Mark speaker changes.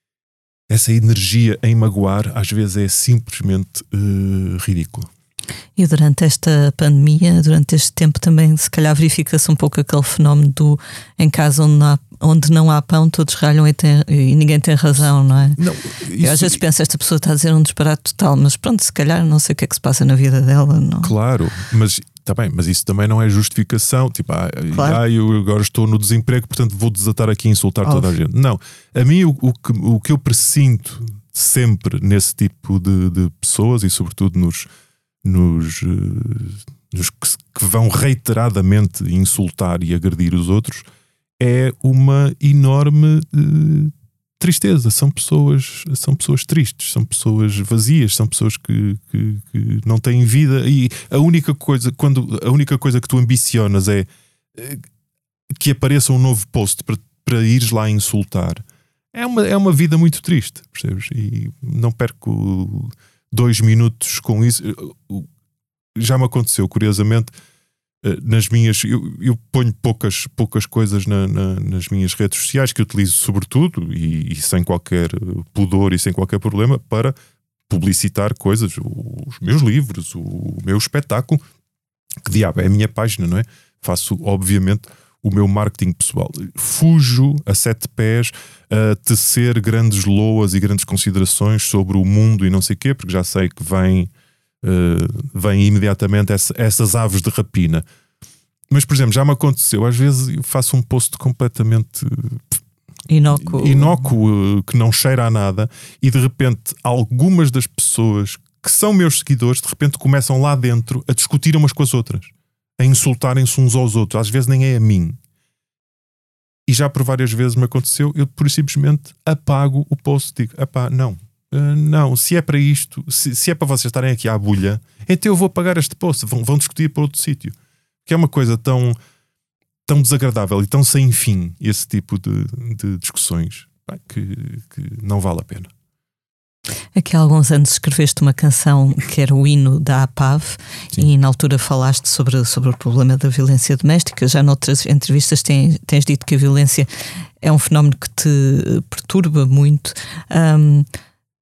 Speaker 1: essa energia em magoar, às vezes é simplesmente uh, ridículo.
Speaker 2: E durante esta pandemia, durante este tempo também, se calhar verifica-se um pouco aquele fenómeno do em casa onde não há, onde não há pão, todos ralham e, tem, e ninguém tem razão, não é? Não, isso... Eu às vezes penso, esta pessoa está a dizer um disparate total, mas pronto, se calhar não sei o que é que se passa na vida dela, não
Speaker 1: Claro, mas Está bem, mas isso também não é justificação. Tipo, ah, claro. ah, eu agora estou no desemprego, portanto vou desatar aqui e insultar Óbvio. toda a gente. Não. A mim, o, o, que, o que eu presinto sempre nesse tipo de, de pessoas e, sobretudo, nos, nos, eh, nos que, que, vão reiteradamente insultar e agredir os outros é uma enorme uh, tristeza. São pessoas, são pessoas tristes, são pessoas vazias, são pessoas que, que, que, não têm vida e a única coisa quando a única coisa que tu ambicionas é eh, que apareça um novo post para, para ires lá insultar. É uma, é uma vida muito triste, percebes? E não perco dois minutos com isso. Já me aconteceu, curiosamente, nas minhas. Eu, eu, ponho poucas, poucas coisas na, na, nas minhas redes sociais que utilizo, sobretudo, e, e, sem qualquer pudor e sem qualquer problema, para publicitar coisas, os meus livros, o meu espetáculo. Que diabo, é a minha página, não é? Faço, obviamente, o meu marketing pessoal. Fujo a sete pés a tecer grandes loas e grandes considerações sobre o mundo e não sei o quê, porque já sei que vem, uh, vem imediatamente essa, essas aves de rapina. Mas, por exemplo, já me aconteceu, às vezes eu faço um post completamente
Speaker 2: inócuo.
Speaker 1: inócuo, que não cheira a nada, e de repente algumas das pessoas que são meus seguidores, de repente começam lá dentro a discutir umas com as outras a insultarem-se uns aos outros, às vezes nem é a mim. E já por várias vezes me aconteceu, eu por simplesmente apago o post e digo: apá, não, Uh, não, se é para isto, se, se, é para vocês estarem aqui à bulha, então eu vou pagar este post, vão, vão discutir para outro sítio. Que é uma coisa tão, tão desagradável e tão sem fim esse tipo de, de discussões que, que não vale a pena.
Speaker 2: Aqui há alguns anos escreveste uma canção que era o hino da APAV Sim. e na altura falaste sobre, sobre o problema da violência doméstica. Já noutras entrevistas tens, tens dito que a violência é um fenómeno que te perturba muito. Um,